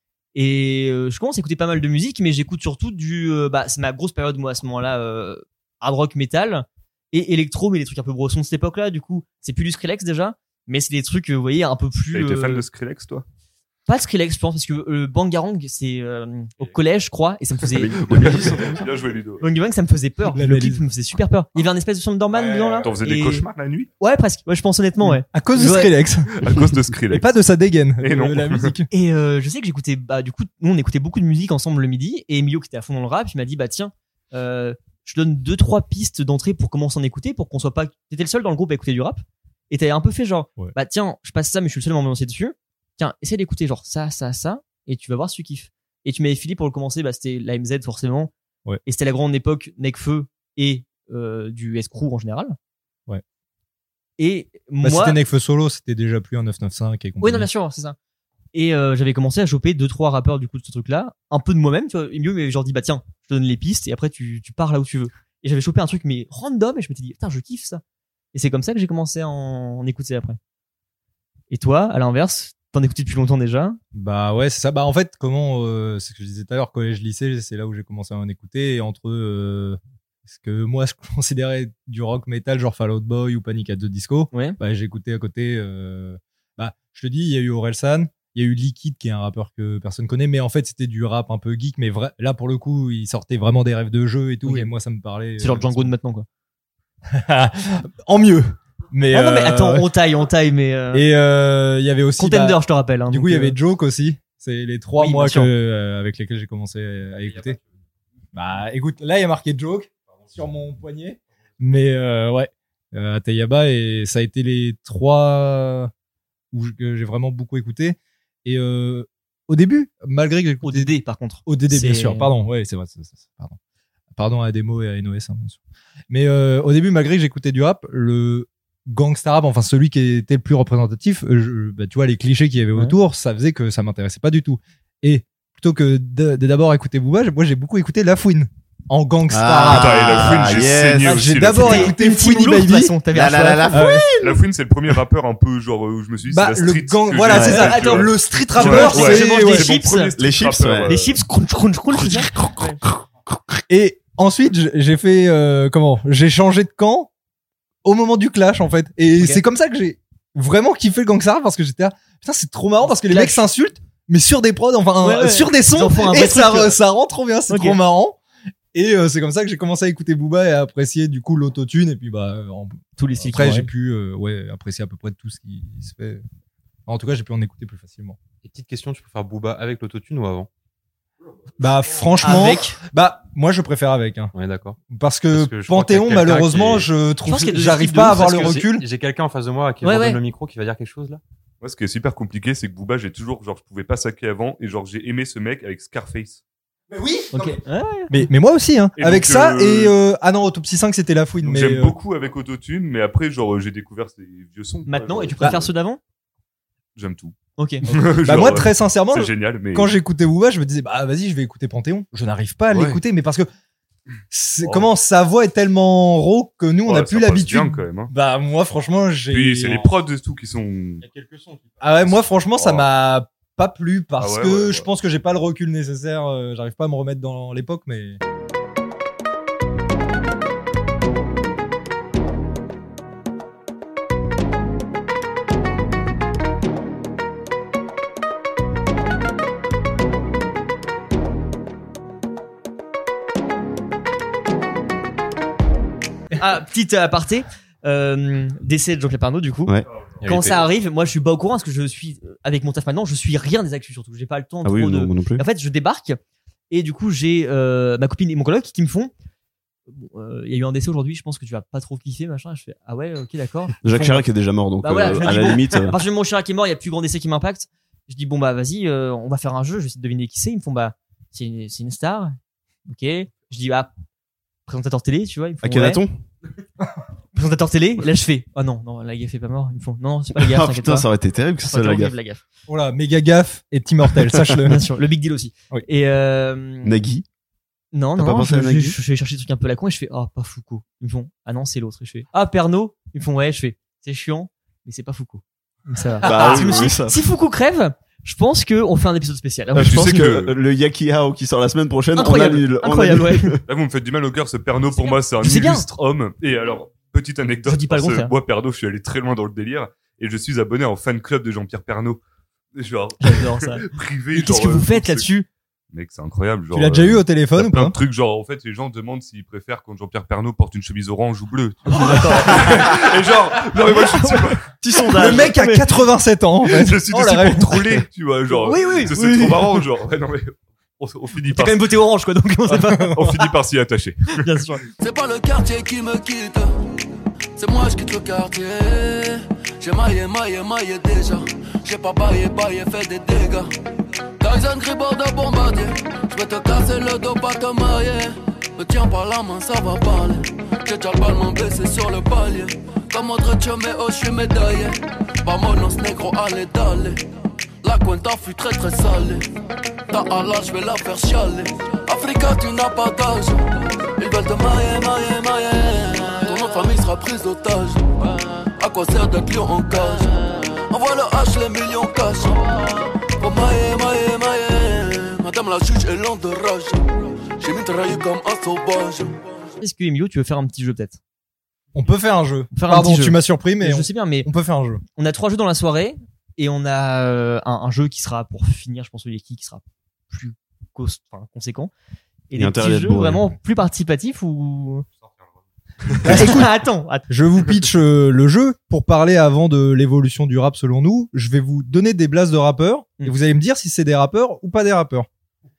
Et euh, je commence à écouter pas mal de musique, mais j'écoute surtout du. euh, bah, c'est ma grosse période, moi, à ce moment-là, euh, hard rock, metal et électro, mais des trucs un peu brossons de cette époque-là. Du coup, c'est plus du Skrillex déjà, mais c'est des trucs, euh, vous voyez, un peu plus. T'as été fan euh, de Skrillex, toi Pas de Skrillex, je pense, parce que euh, Bangarang, c'est euh, au collège, je crois, et ça me faisait. Ah Bien joué, Ludo. Bang Bang, ça me faisait peur. La le balise. clip me faisait super peur. Il y avait un espèce de Sunderman dedans là. T'en faisais Et- des cauchemars la nuit Ouais, presque. Ouais, je pense honnêtement, ouais. À cause de Ouais. Skrillex. à cause de Et Skrillex. pas de sa dégaine. Et de non. La musique. Et euh, je sais que j'écoutais, bah, du coup, nous on écoutait beaucoup de musique ensemble le midi. Et Emilio qui était à fond dans le rap, il m'a dit, bah tiens, euh, je te donne deux trois pistes d'entrée pour comment s'en écouter, pour qu'on soit pas. T'étais le seul dans le groupe à écouter du rap. Et t'avais un peu fait genre, Ouais. bah tiens, je passe ça, mais je suis le seul à m'ambiancer dessus. Tiens, essaie d'écouter genre ça, ça, ça, et tu vas voir si tu kiffes. Et tu m'avais filé pour le commencer, bah c'était la MZ forcément. Ouais. Et c'était la grande époque Necfeu et euh, du Escrew en général. Ouais. Et moi, Bah, c'était Nekfeu solo, c'était déjà plus un 995 et oui, compagnie. non, bien sûr, c'est ça. Et euh, j'avais commencé à choper deux trois rappeurs du coup de ce truc-là, un peu de moi-même, tu vois. Et mieux, mais genre dit bah tiens, je te donne les pistes et après tu tu pars là où tu veux. Et j'avais chopé un truc mais random et je m'étais dit putain je kiffe ça. Et c'est comme ça que j'ai commencé à en, en écouter après. Et toi, à l'inverse, t'en écoutais depuis longtemps déjà. Bah ouais, c'est ça. Bah en fait, comment, euh, c'est ce que je disais tout à l'heure, collège, lycée, c'est là où j'ai commencé à en écouter. Et entre euh, ce que moi je considérais du rock metal, genre Fall Out Boy ou Panic at the Disco, Ouais. bah j'écoutais à côté. euh, bah je te dis, il y a eu Orelsan, il y a eu Liquid qui est un rappeur que personne connaît, mais en fait c'était du rap un peu geek, mais vrai, là pour le coup, il sortait vraiment des rêves de jeu et tout. Ok. Et moi ça me parlait. C'est genre Django de maintenant quoi. en mieux. Mais, ah non mais euh, attends, on taille, on taille, mais euh, Et euh, il y avait aussi. bah, Contender, je te rappelle. hein, du donc, coup, il y euh, avait Joke aussi. C'est les trois Oui, mois bien sûr. que, euh, avec lesquels j'ai commencé à écouter. Bah, écoute, là, il y a marqué Joke sur mon poignet. Mais euh, ouais, euh, Ateyaba, et ça a été les trois où je- que j'ai vraiment beaucoup écouté. Et euh, au début, malgré que j'écoutais ODD par contre. ODD, bien C'est- sûr. Pardon, ouais, c'est vrai. c'est- c'est- pardon. Pardon à Demo et à NOS, hein, bien sûr. Mais euh, au début, malgré que j'écoutais du rap, le gangsta rap, enfin celui qui était le plus représentatif, euh, je- bah, tu vois, les clichés qu'il y avait Ouais. autour, ça faisait que ça m'intéressait pas du tout. Et plutôt que de de d'abord écouter Booba, j'ai- moi j'ai beaucoup écouté La Fouine en gangsta Ah, Putain, rap. et la Ah, Fouine, j'ai yes. saigné Ah, aussi. j'ai la d'abord Fouine. Ah écouté Une team Fouini lourde, de toute Baby. façon, t'avais La, un la, choix. la, la, Euh, La Fouine, c'est le premier rappeur un peu genre euh, où je me suis dit, c'est bah, la le street gang, que voilà, j'ai c'est fait, ça. tu Attends, vois. le street Ouais, rappeur, ouais, c'est je mange ouais. des C'est mon chips. premier street Les chips, rappeur, ouais. Les euh, chips crunch crunch crunch. c'est ça Ouais. Et ensuite, j- j'ai fait euh, comment J'ai changé de camp au moment du clash en fait. Et Ok. c'est comme ça que j'ai vraiment kiffé le gangsta rap parce que j'étais là, putain, c'est trop marrant parce que les Clash. mecs s'insultent mais sur des prods, enfin Ouais, ouais. sur des Ils en sons font un vrai et ça, truc, re- euh. ça rend trop bien, c'est Ok. trop marrant. Et euh, c'est comme ça que j'ai commencé à écouter Booba et à apprécier du coup l'autotune et puis bah euh, en- Tous les cycles. après ouais. j'ai pu euh, ouais apprécier à peu près tout ce qui se fait. En tout cas, j'ai pu en écouter plus facilement. Et petite question, tu préfères Booba avec l'autotune ou avant Bah franchement, Avec. bah moi je préfère avec hein. On est d'accord. parce que Parce que je crois qu'il y a Panthéon quelqu'un malheureusement qui est- je trouve qu'il y a deux j'arrive équipes de pas à ouf, avoir le parce recul. J'ai quelqu'un en face de moi qui Ouais, me ouais. le micro qui va dire quelque chose là. Moi, ce qui est super compliqué, c'est que Booba, j'ai toujours, genre, je pouvais pas saquer avant, et genre, j'ai aimé ce mec avec Scarface. Ok. Ouais. Mais, mais moi aussi, hein. Et Avec donc, ça euh, et euh, ah non, Autopsie 5 c'était la fouine. Donc, Mais J'aime euh, beaucoup avec Autotune, mais après, genre, euh, j'ai découvert ces vieux sons. quoi, Maintenant, genre, et tu préfères Bah. ceux d'avant J'aime tout. Ok. bah Genre, moi euh, très sincèrement, C'est génial, mais. quand j'écoutais Booba, je me disais bah vas-y, je vais écouter Panthéon. Je n'arrive pas à Ouais. l'écouter, mais parce que C'est- Comment sa voix est tellement rauque que nous, on n'a Oh. Ouais, ça plus passe l'habitude. bien, quand même, hein. Bah, moi, franchement, j'ai. Puis c'est les prods et tout qui sont. Ah ouais, moi, franchement, ça Oh. m'a pas plu parce Ah ouais, que ouais, je pense que j'ai pas le recul nécessaire. euh, J'arrive pas à me remettre dans l'époque, mais. Ah, petite aparté. Euh, décès de Jean-Pierre Parnaud, du coup. Ouais. Il Quand était- ça arrive, moi je suis pas au courant parce que je suis euh, avec mon taf maintenant, je suis rien des actus surtout. J'ai pas le temps Ah trop oui, de. non, moi non plus. En fait, je débarque et du coup j'ai euh, ma copine et mon coloc qui me font. Bon, euh, Il y a eu un décès aujourd'hui, je pense que tu vas pas trop kiffer, machin. Je fais ah ouais, ok, d'accord. Ils Jacques font- Chirac est déjà mort, donc Bah voilà, euh, je me à dis, la bon, limite. À euh, partir du moment où Chirac est mort, il y a plus grand décès qui m'impacte. Je dis, bon, bah, vas-y, euh, on va faire un jeu, je vais essayer de deviner qui c'est. Ils me font, bah, c'est une, c'est une star. Ok. Je dis, ah, présentateur télé, tu vois. Ils me font, Akhenaton ouais. Présentateur télé, là, je fais, ah non, non, la gaffe est pas mort. Ils me font, non, c'est pas la gaffe. Ah, t'inquiète putain, pas. ça aurait été terrible que ce soit aurait la été gaffe. horrible, la gaffe. Oh là, méga gaffe est immortel, sache-le. Bien sûr, le big deal aussi. Oui. Et euh, Nagui Non, T'as non, pas pensé à je, Nagui je, je vais chercher des trucs un peu à la con et je fais, ah, pas Foucault. Ils me font, ah non, c'est l'autre. Et je fais, ah, Pernaud. Ils me font, ouais, je fais, c'est chiant, mais c'est pas Foucault. Donc ça va. Bah Je oui, me suis oui, dit, ça. Si Foucault crève, je pense qu'on fait un épisode spécial. Ah Euh, je tu pense sais que, le Yaki Hao qui sort la semaine prochaine, Incroyable, on Euh, annule. on incroyable, annule. Là, vous me faites du mal au cœur, ce Pernaud, pour moi, c'est un Je sais bien. illustre homme. Et alors, petite anecdote. Je dis pas le parce que contraire. Moi, Pernaud, je suis allé très loin dans le délire et je suis abonné au fan club de Jean-Pierre Pernaud. Genre, J'adore ça. privé. Mais qu'est-ce genre, que euh, vous faites truc. là-dessus Mec, c'est incroyable. Genre, Tu l'as déjà euh, eu au téléphone t'as ou plein pas de trucs, genre, en fait, les gens demandent s'ils préfèrent quand Jean-Pierre Pernaud porte une chemise orange ou bleue. Ah, tu vois. et genre, non, mais moi, je suis, Petit sondage. Le mec a 87 ans. en fait. je suis Oh, dessus la pour troller, tu vois, genre. Oui, oui, c'est c'est oui. trop marrant, genre. Ouais, non, mais on, on finit T'as par, quand même voté orange, quoi, donc on sait pas. on finit par s'y attacher. Bien sûr. C'est pas le quartier qui me quitte, c'est moi je quitte le quartier. J'ai maillé, maillé, maillé déjà. J'ai pas baillé, baillé, fait des dégâts. Tyson Gribord de bombardier. J'vais te casser le dos, pas te marier. Me tiens par la main, ça va parler. J'ai déjà le ballon blessé sur le palier. Comme autre mais oh, j'suis médaillé. Vamonos, négro, allez, d'aller. La cuenta fut très très salée. Ta halal, j'vais la faire chialer. Africa, tu n'as pas d'âge. Ils veulent te mailler, mailler, mailler. Ton nom de famille sera prise d'otage. À quoi sert d'être lion en cage Envoie le H, les millions cash. Pour mailler, mailler, mailler. Madame la juge est lente de rage. J'ai mitraillé comme un sauvage. Est-ce que Emilio, tu veux faire un petit jeu peut-être On peut faire un jeu. Faire un Pardon, petit tu jeu. m'as surpris, mais Je on, sais bien, mais on peut faire un jeu. on a trois jeux dans la soirée et on a euh, un, un jeu qui sera pour finir, je pense, celui qui qui sera plus cost, enfin, conséquent. Et Il des a intérêt petits d'être jeux bourré. vraiment plus participatifs ou. Bah, Écoute, attends, attends. Je vous pitch euh, le jeu pour parler avant de l'évolution du rap selon nous. Je vais vous donner des blases de rappeurs et Mm. vous allez me dire si c'est des rappeurs ou pas des rappeurs.